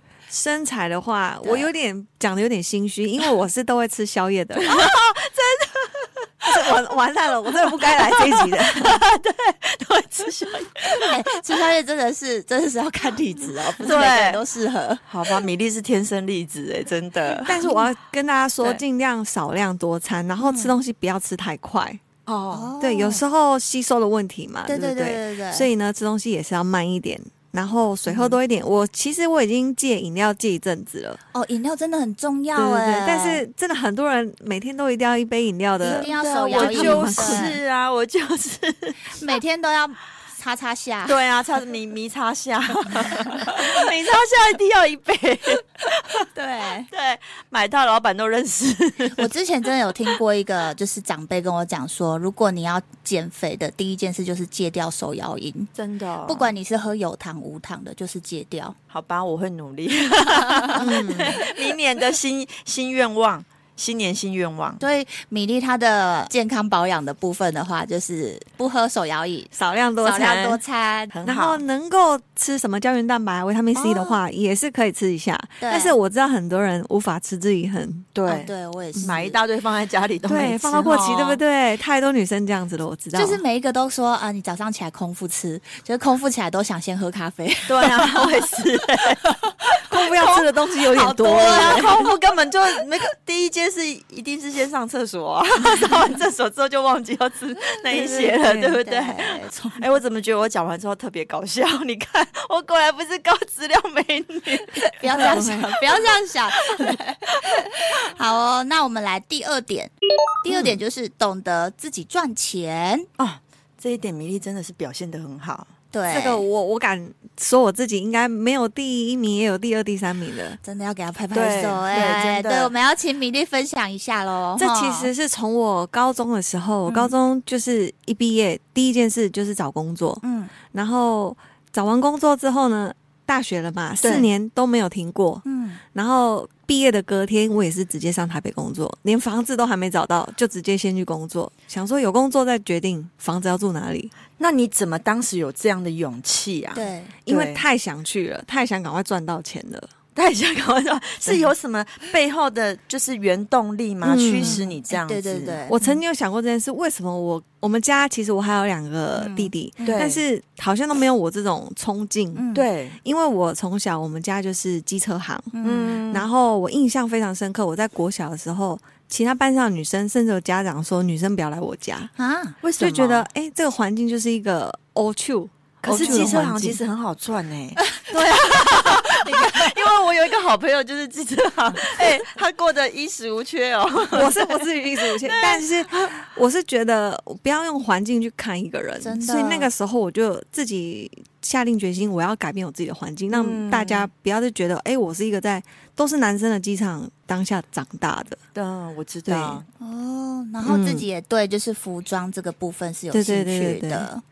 身材的话，对我有点讲的有点心虚，因为我是都会吃宵夜的， 真的。完完蛋了，我真的不该来这一集的。 对，吃宵夜哎， 吃宵夜真的是真的是要看体质哦，不是对每个人都适合。好吧，米粒是天生丽质哎，真 的。但是我要跟大家说，对尽量少量多餐，然后吃东西不要吃太快。哦，对，有时候吸收的问题嘛，对不对对对对，所以呢，吃东西也是要慢一点，然后水喝多一点。我其实我已经戒饮料戒一阵子了，哦，饮料真的很重对要对哎对。，但是真的很多人每天都一定要一杯饮料的一定，要对啊手摇我饮就对 是啊，我就是。 每天都要擦擦下。对啊，擦迷迷擦 下，迷擦下一定要一杯。 对，对，买到老板都认识。我之前真的有听过一个，就是长辈跟我讲说，如果你要减肥的第一件事就是戒掉手摇饮，真的哦、不管你是喝有糖无糖的，就是戒掉。好吧，我会努力。嗯 明年的新新愿望，新年新愿望，所以米粒她的健康保养的部分的话，就是不喝手摇饮，少量多少餐，量多餐，很然好后能够吃什么胶原蛋白、维他命 C 的话，也是可以吃一下。哦对但是我知道很多人无法持之以恒，啊对、哦对我也是买一大堆放在家里都没嗯对，吃放到过期，哦对不？对？太多女生这样子了，我知道。就是每一个都说啊，你早上起来空腹吃，就是空腹起来都想先喝咖啡。对啊，我也是，空腹要吃的东西有点多了。啊，空腹根本就那个第一件事一定是先上厕所、啊， 上完厕所之后就忘记要吃那一些了，对对对不对？从哎、我怎么觉得我讲完之后特别搞笑？你看，我果然不是高质量美女。 不要这 样想，不要这样想。 好哦，那我们来第二点，第二点嗯就是懂得自己赚钱。哦， 这一点米粒真的是表现的很好。对，这个我我敢说我自己应该没有第一名，也有第二、第三名的。真的要给他拍拍手对哎、对真的对，我们要请米粒分享一下喽。这哦哈嗯其实是从我高中的时候，我高中就是一毕业第一件事就是找工作，嗯，然后找完工作之后呢，大学了嘛，对四年都没有停过，嗯，然后毕业的隔天，我也是直接上台北工作，连房子都还没找到，就直接先去工作，想说有工作再决定房子要住哪里，那你怎么当时有这样的勇气啊？，对，嗯因为对太想去了，太想赶快赚到钱了。太想搞笑，是有什么背后的就是原动力吗？嗯驱使你这样子？哎嗯对对对，我曾经有想过这件事，为什么我我们家其实我还有两个弟弟，嗯对但是好像都没有我这种冲劲，嗯对，因为我从小我们家就是机车行，嗯，然后我印象非常深刻，我在国小的时候，其他班上的女生甚至有家长说女生不要来我家，啊，为什就么觉得？哎、这个环境就是一个 all true。可是机车行其实很好赚哎、 对啊，因为我有一个好朋友就是机车行，哎、他过得衣食无缺哦。我是不至于一直无限，但是我是觉得我不要用环境去看一个人真，的所以那个时候我就自己下定决心，我要改变我自己的环境，嗯让大家不要就觉得，哎、我是一个在都是男生的机场当下长大的，嗯，我知道。哦，然后自己也对，就是服装这个部分是有嗯对兴对趣的，对对对